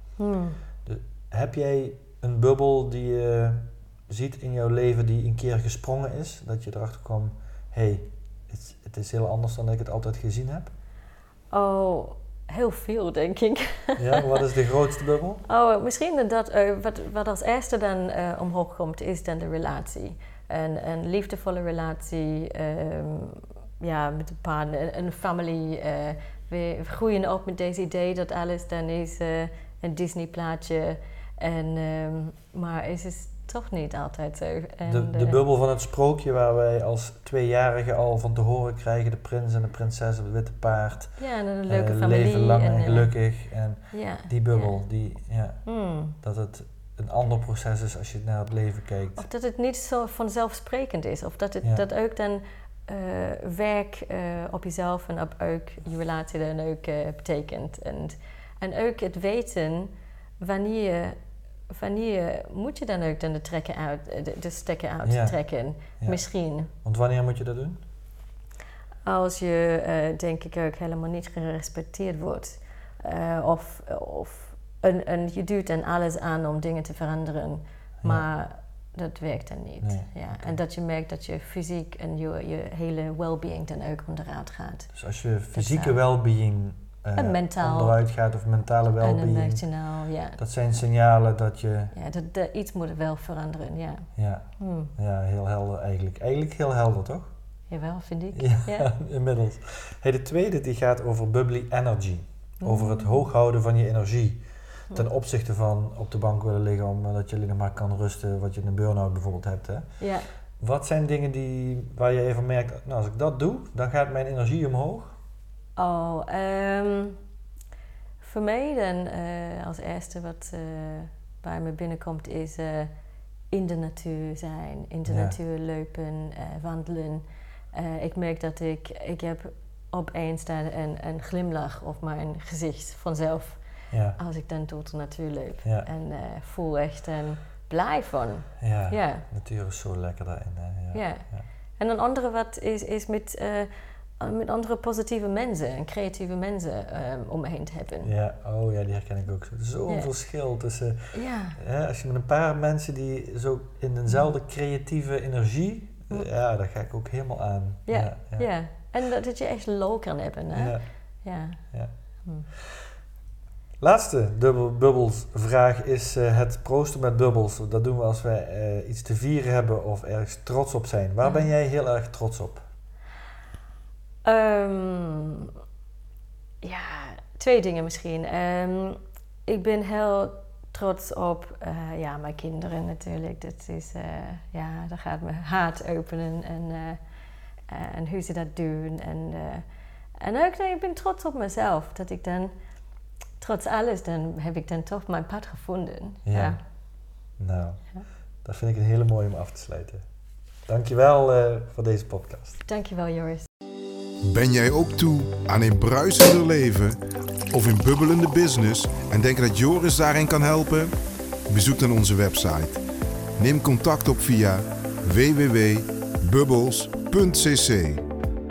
Hmm. Dus heb jij een bubbel die je ziet in jouw leven die een keer gesprongen is? Dat je erachter kwam, hé, hey, het, het is heel anders dan ik het altijd gezien heb? Oh, heel veel, denk ik. Ja, wat is de grootste bubbel? Oh, misschien dat uh, wat, wat als eerste dan uh, omhoog komt, is dan de relatie. Een, een liefdevolle relatie um, ja, met een partner, een familie. Uh, we groeien op met deze idee dat alles dan is een Disney-plaatje. En, um, maar is het toch niet altijd zo. En de, de, bubbel van het sprookje waar wij als tweejarigen al van te horen krijgen, de prins en de prinses op het witte paard. Ja, en een leuke uh, familie. Leven lang en, en gelukkig. En ja, die bubbel, die, ja, hmm. dat het een ander proces is als je naar het leven kijkt. Of dat het niet zo vanzelfsprekend is. Of dat het dat ook dan uh, werk uh, op jezelf en op ook je relatie dan ook betekent. En, en ook het weten wanneer je wanneer moet je dan ook dan de, trekken uit, de, de stekker uit trekken? Misschien. Want wanneer moet je dat doen? Als je, uh, denk ik, ook helemaal niet gerespecteerd wordt. Uh, of of een, een, je duwt dan alles aan om dingen te veranderen. Maar dat werkt dan niet. ja. En dat je merkt dat je fysiek en je, je hele well-being dan ook onderuit gaat. Dus als je fysieke well-being eh, En mentaal. onderuit gaat of mentale emotioneel, ja. Dat zijn signalen dat je, Ja, dat, dat iets moet wel veranderen, ja. ja, Hmm. ja, heel helder eigenlijk. Eigenlijk heel helder, toch? Jawel, vind ik. Ja, Ja. inmiddels. Hey, de tweede die gaat over bubbly energy. Over het Mm. hoog houden van je energie. Ten opzichte van op de bank willen liggen omdat je alleen nog maar kan rusten, wat je in een burn-out bijvoorbeeld hebt. Hè? Ja. Wat zijn dingen die, waar je even merkt, nou als ik dat doe, dan gaat mijn energie omhoog? Oh, ehm, voor mij dan eh, als eerste wat eh, bij me binnenkomt is eh, in de natuur zijn, in de Ja. natuur lopen, eh, wandelen. Eh, ik merk dat ik, ik heb opeens dan een, een glimlach op mijn gezicht vanzelf Ja, als ik dan door de natuur loop. Ja. En eh, voel echt een blij van. ja. Ja. natuur is zo lekker daarin. Hè? Ja. Ja. En een andere wat is, is met, eh, met andere positieve mensen en creatieve mensen ehm, om me heen te hebben. Ja, oh ja, die herken ik ook. Zo'n verschil tussen, Ja, als je met een paar mensen die zo in eenzelfde creatieve energie, Mm. ja, daar ga ik ook helemaal aan. Ja, ja. En dat, dat je echt lol kan hebben. Hè? Ja. Ja. Ja. Hm. Laatste dubbel, bubbelsvraag is eh, het proosten met bubbels. Dat doen we als wij eh, iets te vieren hebben of ergens trots op zijn. Waar ben jij heel erg trots op? Ehm, ja, twee dingen misschien. Ehm, ik ben heel trots op eh, ja, mijn kinderen natuurlijk. Dat is, ja, dat gaat mijn hart openen en, en hoe ze dat doen. En, en ook, nee, ik ben trots op mezelf. Dat ik dan, trots alles, dan heb ik dan toch mijn pad gevonden. Ja. Nou, Ja. dat vind ik een hele mooie om af te sluiten. Dankjewel eh voor deze podcast. Dankjewel, Joris. Ben jij ook toe aan een bruisender leven of een bubbelende business en denk dat Joris daarin kan helpen? Bezoek dan onze website. Neem contact op via www.bubbles.cc.